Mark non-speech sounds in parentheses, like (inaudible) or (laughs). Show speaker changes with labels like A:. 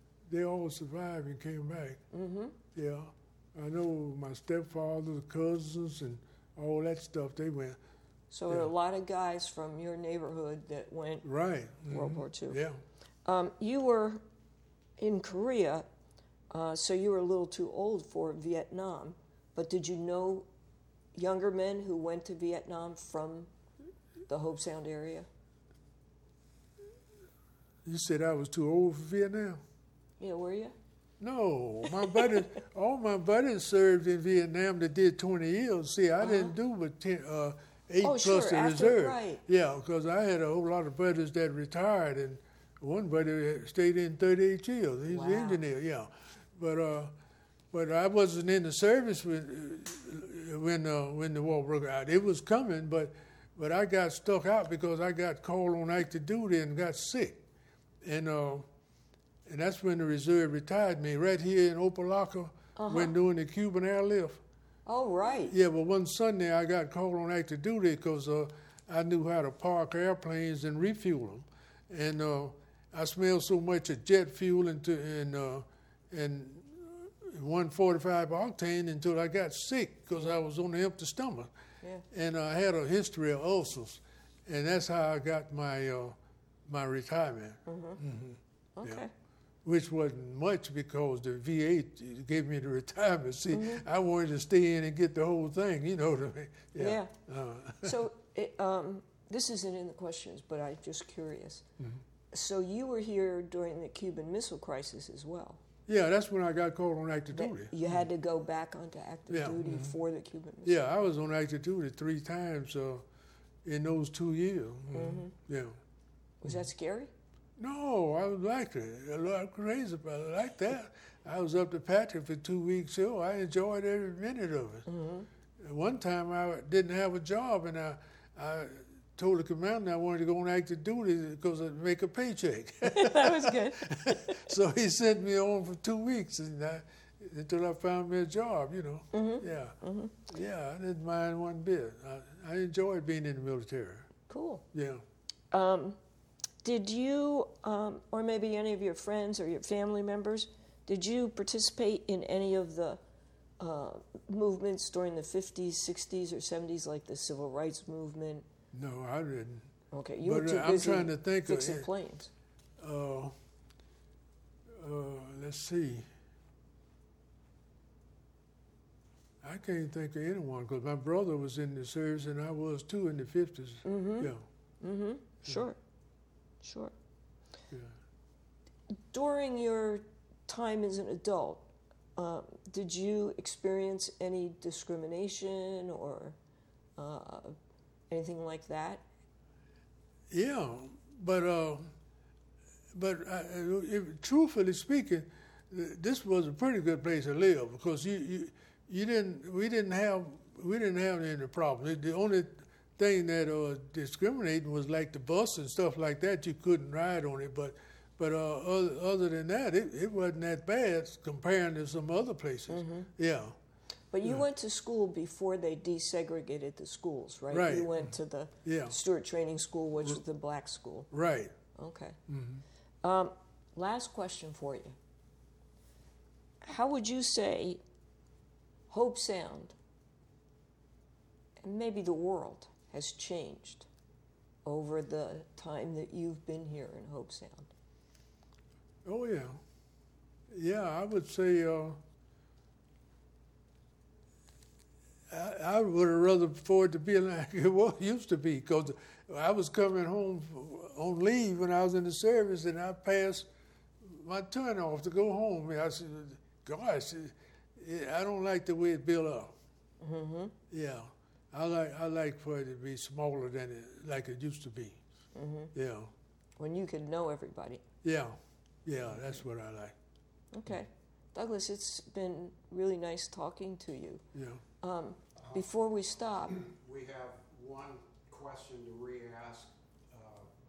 A: They all survived and came back.
B: Mm-hmm.
A: Yeah, I know my stepfather, cousins, and all that stuff. They went
B: So are a lot of guys from your neighborhood that went
A: right.
B: World
A: mhm,
B: War II.
A: Yeah.
B: Um, you were in Korea, uh, so you were a little too old for Vietnam. But did you know younger men who went to Vietnam from the Hobe Sound area?
A: You said I was too old for Vietnam.
B: Yeah, were you?
A: No, my buddies, (laughs) all my buddies served in Vietnam that did 20 years. See, I didn't do but 10, uh, eight
B: Uh-huh. Oh,
A: plus
B: sure,
A: the
B: after-
A: reserve.
B: right.
A: Yeah, because I had a whole lot of buddies that retired, and one buddy stayed in 38 years. He's an engineer, yeah. But uh, but I wasn't in the service when uh, when uh, when the war broke out. It was coming, but but I got stuck out because I got called on active duty and got sick, and. Uh, and that's when the reserve retired me right here in Opelika when doing the Cuban airlift.
B: Oh, right.
A: Yeah, but one Sunday I got called on active duty because uh, I knew how to park airplanes and refuel them, and uh, I smelled so much of jet fuel and to, and uh, and 145 octane until I got sick because I was on an empty stomach,
B: Yeah.
A: and I had a history of ulcers, and that's how I got my uh, my retirement
B: Okay.
A: which wasn't much because the VA gave me the retirement. See, I wanted to stay in and get the whole thing, you know what I mean?
B: Yeah.
A: Uh,
B: So, it, um, this isn't in the questions, but I'm just curious.
A: Mm-hmm.
B: So, you were here during the Cuban Missile Crisis as well.
A: Yeah, that's when I got called on active
B: That
A: duty.
B: You had to go back onto active
A: Yeah.
B: duty for the Cuban Missile.
A: Yeah, I was on active duty three times uh, in those two years. Mhm. Yeah.
B: Was that scary?
A: No, I liked it. I was crazy about it. I like that. I was up to Patrick for two weeks. So I enjoyed every minute of it. And One time I didn't have a job, and I, I told the commander I wanted to go on active duty because I'd make a paycheck. (laughs)
B: that was good. (laughs)
A: so he sent me on for two weeks, and I, until I found me a job. You know. Yeah. Yeah, I didn't mind one bit. I, I enjoyed being in the military.
B: Cool.
A: Yeah.
B: Um, did you, um, or maybe any of your friends or your family members, did you participate in any of the uh, movements during the 50s, 60s, or 70s, like the civil rights movement?
A: No, I didn't.
B: Okay, you were
A: But,
B: too
A: uh, I'm
B: busy
A: trying to think of
B: fixing
A: it.
B: planes.
A: Uh, uh, let's see. I can't think of anyone because my brother was in the service and I was too in the 50s. Yeah,
B: Mm-hmm. Sure, sure.
A: yeah.
B: During your time as an adult, um, did you experience any discrimination or uh, anything like that?
A: Yeah, but uh, but I, if, truthfully speaking, this was a pretty good place to live because you you, you didn't we didn't have we didn't have any problems. The only thing that uh, discriminating was like the bus and stuff like that. You couldn't ride on it, but but uh, other, other than that, it, it wasn't that bad comparing to some other places. Yeah,
B: But you went to school before they desegregated the schools, right?
A: Right.
B: You went to the
A: Yeah.
B: Stuart Training School, which was the black school.
A: right.
B: Okay. Um, last question for you. How would you say Hobe Sound and maybe the world has changed over the time that you've been here in Hobe Sound?
A: Oh yeah, yeah. I would say uh, I, I would have rather for it to be like (laughs) it was used to be because I was coming home on leave when I was in the service and I passed my turn off to go home. And I said, "Gosh, I don't like the way it built up." Mm-hmm. Yeah, I like I like for it to be smaller than it like it used to be. Yeah,
B: When you could know everybody.
A: yeah, yeah. That's what I like.
B: Okay. Douglas, it's been really nice talking to you.
A: Yeah.
B: Um, before we stop, (clears throat)
C: We have one question to re-ask. Uh,